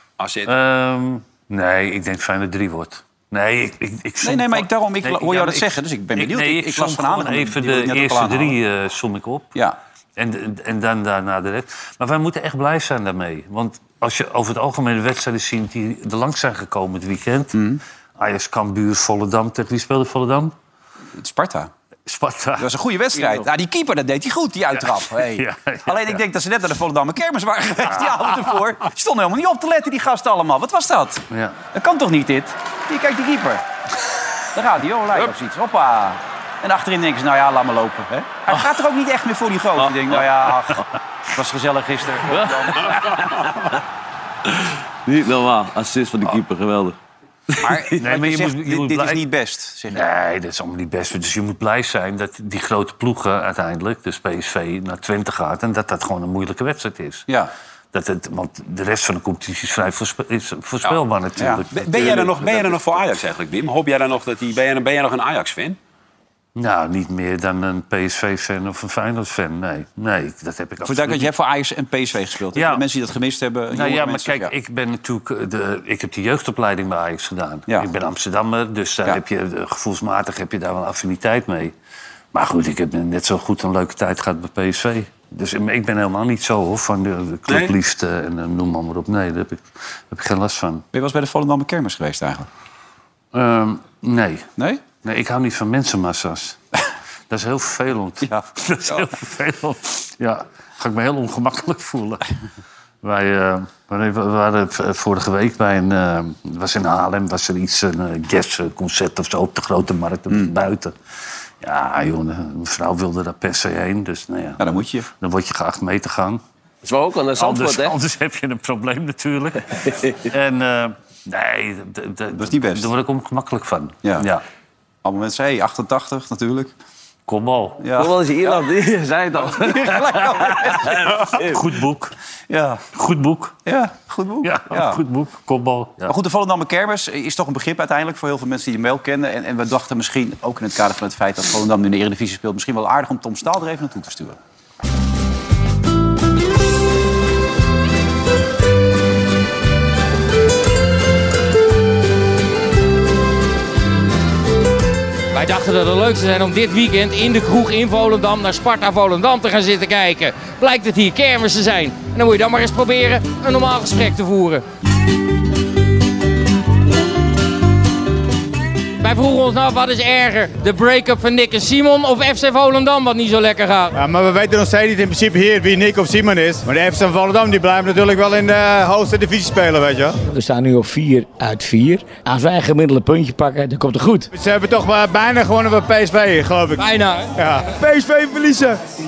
AZ. Ehm, nee, ik denk Feyenoord drie wordt. Nee, ik, ik, ik som Nee, nee, maar ik, daarom, ik Nee, hoor jou ja, dat zeggen, dus ik ben benieuwd. nee, Ik- ik som las vanavond gewoon al, even die wil ik de net ook eerste al aanhalen. drie eh, som ik op. Ja. En, en dan daarna de rest. Maar wij moeten echt blij zijn daarmee. Want als je over het algemeen de wedstrijden ziet die er langs zijn gekomen het weekend. Mhm. Ajax Cambuur, Volendam. Tegen wie speelde Volendam? Sparta. Sparta. Dat was een goede wedstrijd. Nou, die keeper, dat deed hij goed, die uittrap. Hey. Ja, ja. Alleen ik denk dat ze net naar de Volendamme kermis waren geweest die avond ervoor. Die stonden helemaal niet op te letten, die gasten allemaal. Wat was dat? Ja. Dat kan toch niet, dit? Hier, kijk die keeper. Daar gaat hij, hoor. Lijkt op iets. Hoppa. En achterin denken ze, nou ja, laat maar lopen. Hè? Hij gaat er ook niet echt meer voor die Oh. gozer. Ik denk, nou ja, ach, het was gezellig gisteren. Niet normaal. Assist van de keeper, geweldig. Maar, maar je je zegt, moet- je dit, moet dit is blij- niet best, zeg je. Nee, dat is allemaal niet best. Dus je moet blij zijn dat die grote ploegen uiteindelijk, dus PSV, naar Twente gaat. En dat dat gewoon een moeilijke wedstrijd is. Ja. Dat het, want de rest van de competitie is vrij voorspe- is voorspelbaar natuurlijk. Ben, ben jij er nog, ben jij er nog voor Ajax eigenlijk, Wim? Hoop jij dan nog dat die, ben, jij, ben jij nog een Ajax-fan? Nou, niet meer dan een PSV-fan of een Feyenoord-fan. Nee, nee, dat heb ik Voor dat absoluut je hebt voor Ajax en PSV gespeeld. Ja. Ja. Mensen die dat gemist hebben. Nou jonge ja, maar mensen, kijk, ik ben natuurlijk. eh, De, ik heb die jeugdopleiding bij Ajax gedaan. Ja. Ik ben Amsterdammer, dus daar Ja. heb je eh, gevoelsmatig heb je daar wel affiniteit mee. Maar goed, ik heb net zo goed een leuke tijd gehad bij PSV. Dus eh, maar ik ben helemaal niet zo hoor, van de, de clubliefde en eh, noem maar, maar op. Nee, daar heb ik, heb ik geen last van. Ben je wel eens bij de Volendamme kermis geweest eigenlijk? Ehm, nee. Nee? Nou, nee, ik hou niet van mensenmassa's. Dat is heel vervelend. Ja. Dat is heel vervelend. Ja, ga ik me heel ongemakkelijk voelen. Wij, eh, wanneer- we waren v- vorige week bij een... eh, was in Haarlem, was er iets, een eh, jazzconcert of zo... op de Grote Markt, of Hmm. buiten. Ja, jongen, een vrouw wilde daar per se heen. Dus nou ja, Nou, dan moet je. dan word je geacht mee te gaan. Dat is wel eh, ook een Anders, Zandvoort, hè? anders heb je een probleem natuurlijk. en eh, nee, d- d- d- is niet best. daar word ik ongemakkelijk van. Ja. ja. Allemaal mensen, hey, 88 natuurlijk. Kom al. Ja. Ook wel eens in Ierland, die zei het al. Goed boek. Ja, Goed boek. ja goed boek. Ja, Ja. goed boek. Kom al. Ja. Maar Nou goed, de Volendamme kermis is toch een begrip uiteindelijk... voor heel veel mensen die de mail kennen. En, en we dachten misschien, ook in het kader van het feit... dat Volendam nu in de Eredivisie speelt... misschien wel aardig om Tom Staal er even naartoe te sturen. Wij dachten dat het leuk zou zijn om dit weekend in de kroeg in Volendam naar Sparta Volendam te gaan zitten kijken. Blijkt het hier kermis te zijn. En dan moet je dan maar eens proberen een normaal gesprek te voeren. Wij vroegen ons nou wat is erger, de break-up van Nick en Simon of FC Volendam wat niet zo lekker gaat. Ja, maar we weten nog steeds niet in principe hier wie Nick of Simon is. Maar de FC Volendam die blijft natuurlijk wel in de hoogste divisie spelen, weet je. wel. We staan nu op 4 uit 4. Als wij een gemiddelde puntje pakken, dan komt het goed. Ze hebben toch maar bijna gewonnen bij PSV, hier, geloof ik. Bijna. hè? Ja. PSV verliezen.